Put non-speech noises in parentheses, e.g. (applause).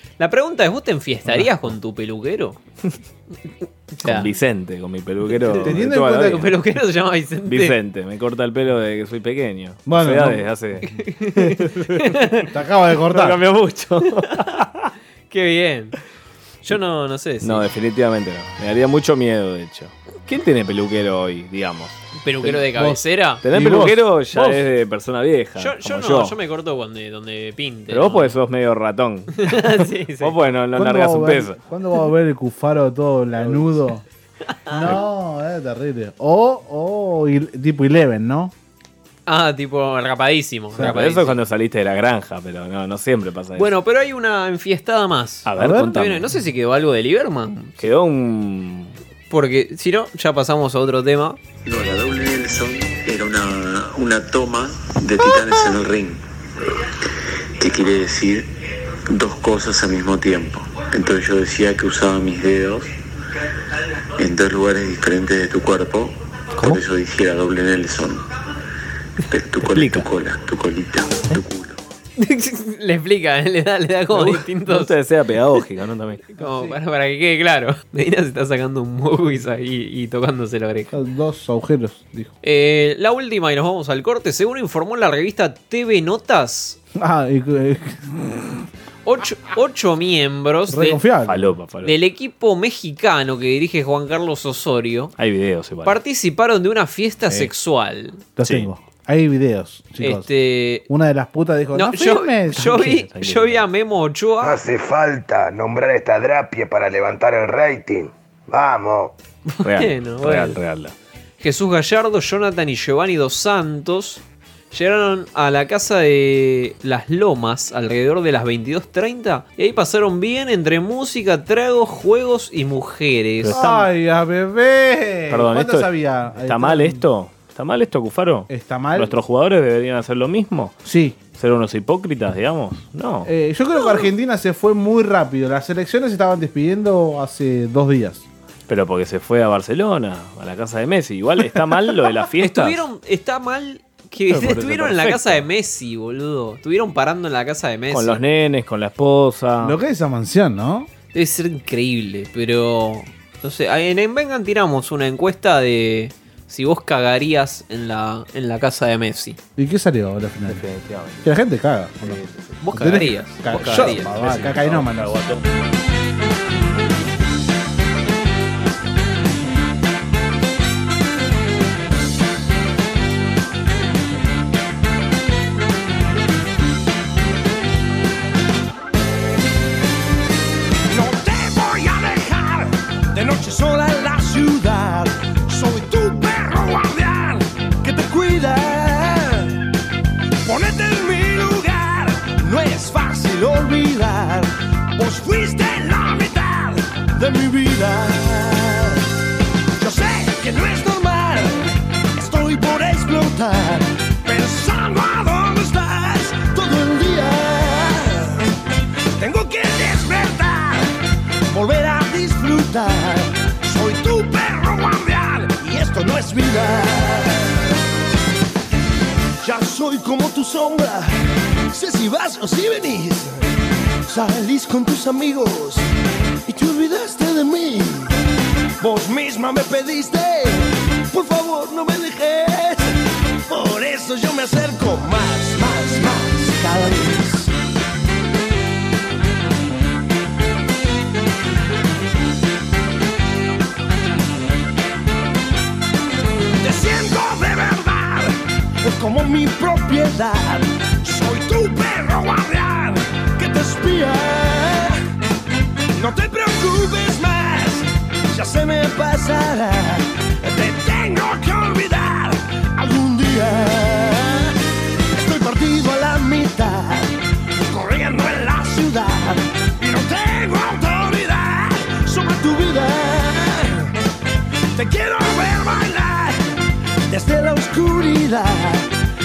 La pregunta es, ¿vos te enfiestarías con tu peluquero? Con Vicente, con mi peluquero. de Teniendo en toda la cuenta que vida. tu peluquero se llama Vicente. Vicente, me corta el pelo desde que soy pequeño. Bueno, O sea, no. desde hace. (laughs) (laughs) Te acaba de (laughs) cortar. No cambió mucho. Qué bien. Yo no, no sé. si- No, definitivamente no. Me daría mucho miedo, de hecho. ¿Quién tiene peluquero hoy, digamos? ¿Peluquero de Vos. cabecera? Tener Y peluquero vos, ya vos. es de persona vieja. Yo, yo como no, yo. yo me corto donde, donde pinte. Pero vos pues sos (laughs) medio ratón. Vos pues no, ¿Cuándo no largas va a un ver- peso. ¿Cuándo va a ver el cufaro todo lanudo? No, es terrible. O, o il- tipo Eleven, ¿no? Ah, tipo rapadísimo. Bueno, pero eso rapadísimo. es cuando saliste de la granja, pero no, no siempre pasa eso. Bueno, pero hay una enfiestada más. A ver, A ver. contame. Bueno, No sé si quedó algo de Lieberman. Quedó un. Porque si no, ya pasamos a otro tema. (laughs) No, la doble Nelson era una, una toma de titanes en el ring. ¿Qué quiere decir? dos cosas al mismo tiempo. Entonces yo decía que usaba mis dedos en dos lugares diferentes de tu cuerpo. Por eso dije la doble Nelson. De tu cola, tu cola, tu colita, tu culo. le explica, le da, le da como distintos. Usted sea pedagógica, ¿no? También. como para, para que quede claro. (laughs) Medina se está sacando un moco y, sa- y- y tocándose la oreja. Dos agujeros, dijo. Eh, la última y nos vamos al corte. Según informó la revista TV Notas, Ah, y, eh, Ocho, ocho miembros de- Reconfiable. Falopa, falopa. del equipo mexicano que dirige Juan Carlos Osorio Hay videos igual. participaron de una fiesta Sí. sexual. los tengo. Hay videos, chicos. Este, Una de las putas dijo, no, no, yo, firmes". yo vi, Tranquilo, yo vi a Memo Ochoa. Hace falta nombrar esta drapie para levantar el rating. Vamos. Bueno, bueno. real, Jesús Gallardo, Jonathan y Giovanni dos Santos llegaron a la casa de Las Lomas alrededor de las 22.30 y ahí pasaron bien entre música, tragos, juegos y mujeres. tranquilo. Ay, a bebé. Perdón, ¿Cuánto esto- sabía? ¿Está mal esto? ¿Está mal esto, Cufaro? ¿Está mal? ¿Nuestros jugadores deberían hacer lo mismo? Sí. ¿Ser unos hipócritas, digamos? No. Eh, yo creo que Argentina se fue muy rápido. Las elecciones se estaban despidiendo hace dos días. Pero porque se fue a Barcelona, a la casa de Messi. Igual está mal lo (laughs) de la fiesta. Estuvieron, está mal que Pero por eso, estuvieron en la perfecto. casa de Messi, boludo. Estuvieron parando en la casa de Messi. Con los nenes, con la esposa. Lo que es esa mansión, ¿no? Debe ser increíble, pero. No sé, en en Vengan tiramos una encuesta de si vos cagarías en la, en la casa de Messi. ¿Y qué salió a la final? Que la gente caga. ¿o no? Vos Tenés- cagarías. Ca- Vos yo, cagarías. va, va, cacainómanos. No te voy a dejar de noche sola en la ciudad. Soy tu perro guardián que te cuida. Ponete en mi lugar, no es fácil olvidar. Vos fuiste la mitad de mi vida. Yo sé que no es normal, estoy por explotar. Pensando a dónde estás todo el día. Tengo que despertar, volver a disfrutar. Soy tu perro guardián y esto no es vida. Ya soy como tu sombra, sé si vas o si venís. Salís con tus amigos y te olvidaste de mí. Vos misma me pediste, por favor no me dejes. Por eso yo me acerco más, más, más cada vez. Te siento de verdad, es como mi propiedad. Soy tu perro guardián que te espía. No te preocupes más, ya se me pasará. Te tengo que olvidar algún día. Estoy partido a la mitad, corriendo en la ciudad. Y no tengo autoridad sobre tu vida. Te quiero ver bailar desde la oscuridad.